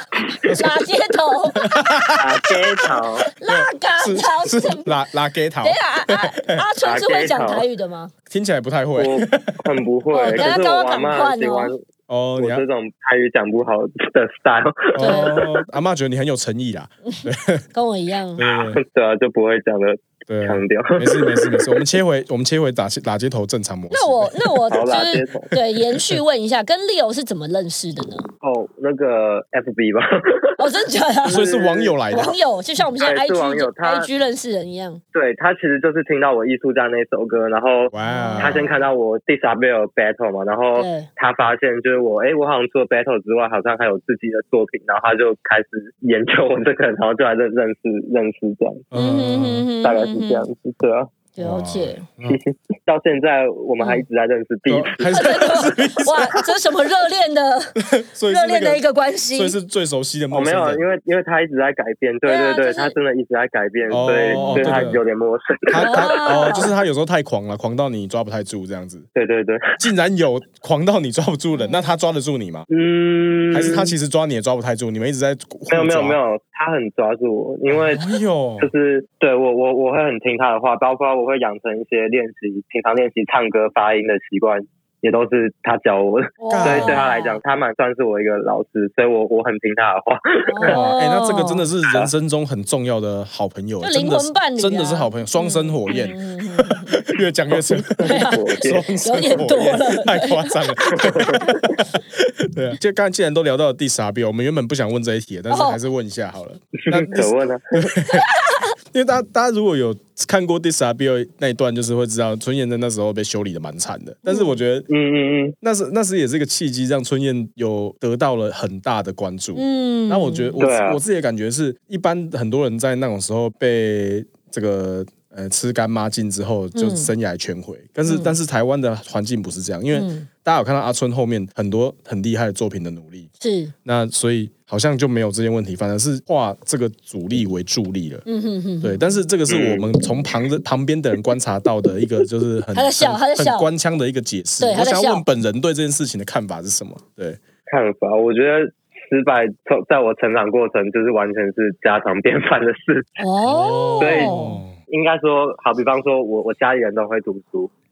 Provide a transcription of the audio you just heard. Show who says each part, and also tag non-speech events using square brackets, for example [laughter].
Speaker 1: 哎
Speaker 2: [laughs] 拉街头，
Speaker 1: 辣街草，
Speaker 2: 拉嘎草
Speaker 3: 是
Speaker 2: 什
Speaker 3: [laughs] 是
Speaker 2: 么？
Speaker 3: 拉拉给头
Speaker 2: 等一，下，啊阿阿春是会讲台语的吗？
Speaker 3: 听起来 [laughs] 不太
Speaker 1: 我
Speaker 3: 会
Speaker 1: 很不会
Speaker 2: 哦，
Speaker 1: 可
Speaker 2: 等下
Speaker 1: 是
Speaker 2: 高
Speaker 1: 我
Speaker 2: 高
Speaker 1: 阿
Speaker 2: 赶
Speaker 1: 妈很喜
Speaker 2: 快
Speaker 1: 欢
Speaker 2: 哦
Speaker 3: 哦。
Speaker 1: 我
Speaker 3: 你啊
Speaker 1: 这种台语讲不好的 style，
Speaker 3: 哦，阿妈觉得你很有诚意啦，
Speaker 2: 跟我一样
Speaker 3: 对， [laughs] 对
Speaker 1: [laughs]
Speaker 3: 对
Speaker 1: 对啊，就不会讲的
Speaker 3: 对啊，
Speaker 1: 强调。
Speaker 3: 没事没事没事，我们切回我们切回打打街头正常模式。
Speaker 2: 那我那我
Speaker 1: [laughs] 好
Speaker 2: 就
Speaker 1: 啦，接
Speaker 2: 是
Speaker 1: 头
Speaker 2: 对延续
Speaker 3: [laughs]
Speaker 2: 问一下，跟 Leo 是怎么认识的呢？
Speaker 1: 哦，那个 FB 吧， [laughs]
Speaker 2: 我真的觉得
Speaker 3: 所 [laughs] 以是网友来的
Speaker 2: 网友就像我们现在
Speaker 1: 哎对是网
Speaker 2: IG
Speaker 1: 友他
Speaker 2: IG 认识人一样，
Speaker 1: 对他其实就是听到我艺术家那首歌，然后
Speaker 3: 哇，嗯
Speaker 1: 他先看到我 Disabel Battle 嘛，然后
Speaker 2: 对
Speaker 1: 他发现就是我，哎，我好像除了 battle 之外，好像还有自己的作品，然后他就开始研究我这个，人，然后就来认认识认识这样，
Speaker 2: 嗯哼哼
Speaker 3: 嗯，
Speaker 2: 哼
Speaker 1: 大概是这样子，对啊。
Speaker 2: 了解。
Speaker 1: 到现在我们还一直在认识彼
Speaker 3: 对
Speaker 1: 此，
Speaker 3: 还 [laughs] 是
Speaker 2: 哇，这是什么热恋的
Speaker 3: [laughs] 所以
Speaker 2: 热
Speaker 3: 是那
Speaker 2: 恋的一
Speaker 3: 个，
Speaker 2: 个关系
Speaker 3: 所以？是最熟悉的陌
Speaker 1: 我、哦没
Speaker 3: 生
Speaker 1: 有，啊因
Speaker 3: 人。
Speaker 1: 为因为他一直在改变，
Speaker 2: 对
Speaker 1: 对
Speaker 2: 啊
Speaker 1: 对对，
Speaker 2: 就是
Speaker 1: 他真的一直在改变，
Speaker 3: 哦
Speaker 1: 所以
Speaker 3: 哦
Speaker 1: 所以
Speaker 3: 对
Speaker 1: 他
Speaker 3: 对
Speaker 1: 有点陌生， [laughs]
Speaker 3: [laughs] 他他
Speaker 2: 哦
Speaker 3: 哦，就是他有时候太狂了，狂到你抓不太住这样子。
Speaker 1: 对对对，
Speaker 3: 竟然有狂到你抓不住的，那他抓得住你吗？
Speaker 1: 嗯，
Speaker 3: 还是他其实抓你也抓不太住，你们一直在互
Speaker 1: 没有没有
Speaker 3: 抓
Speaker 1: 没，有，他很抓住我，因为
Speaker 3: 哎
Speaker 1: [laughs]
Speaker 3: 呦
Speaker 1: 就，是对我我我会很听他的话，包括我会养成一些练习，平常练习唱歌发音的习惯。也都是他教我的，
Speaker 3: 啊
Speaker 2: 哇
Speaker 1: 所以对他来讲，，他蛮算是我一个老师，所以我我很听他的
Speaker 3: [laughs]
Speaker 1: 话。
Speaker 3: 哇，哎，那这个真的
Speaker 2: 是
Speaker 3: 是人生中很重要的好朋友，
Speaker 2: 哦就
Speaker 3: 真的
Speaker 2: 灵魂伴侣啊嗯
Speaker 3: 是真的是好朋友，双生
Speaker 2: 哦
Speaker 3: 火焰，越讲越
Speaker 2: [laughs]
Speaker 3: 深。
Speaker 1: 我
Speaker 3: 双
Speaker 2: 有点多了
Speaker 3: [laughs] 太夸张了。对啊，就刚才既然都聊到了第十二遍，我们原本不想问这一题，但是
Speaker 2: 哦
Speaker 3: 还是问一下好了。那
Speaker 1: [laughs] 可问啊，
Speaker 3: 因为大家大家如果有看过第十二遍那一段，就是会知道春燕在那时候被修理的蛮惨的。但是我觉得
Speaker 1: 嗯嗯嗯，
Speaker 3: 那时那时也是一个契机，让春燕有得到了很大的关注。
Speaker 2: 嗯
Speaker 3: 那我觉得我、
Speaker 1: 对啊
Speaker 3: 我自己的感觉是，一般很多人在那种时候被这个呃吃干抹净之后，就
Speaker 2: 嗯
Speaker 3: 生涯全毁。但是、
Speaker 2: 嗯
Speaker 3: 但是台湾的环境不是这样，因为
Speaker 2: 嗯
Speaker 3: 大家有看到阿春后面很多很厉害的作品的努力，
Speaker 2: 是，
Speaker 3: 那所以好像就没有这些问题，反而是化这个阻力为助力了。
Speaker 2: 嗯哼哼，
Speaker 3: 对，但是这个是我们从旁的旁边的人观察到的一个，就是很
Speaker 2: 他在笑
Speaker 3: 很
Speaker 2: 他在笑
Speaker 3: 很官腔的一个解释。
Speaker 2: 对他
Speaker 3: 我
Speaker 2: 在
Speaker 3: 想
Speaker 2: 笑
Speaker 3: 要问本人对这件事情的看法是什么？对，
Speaker 1: 看法，我觉得失败从在我成长过程就是完全是家常便饭的事。
Speaker 2: 哦，
Speaker 1: 所以应该说，好比方说我我家里人都会读书，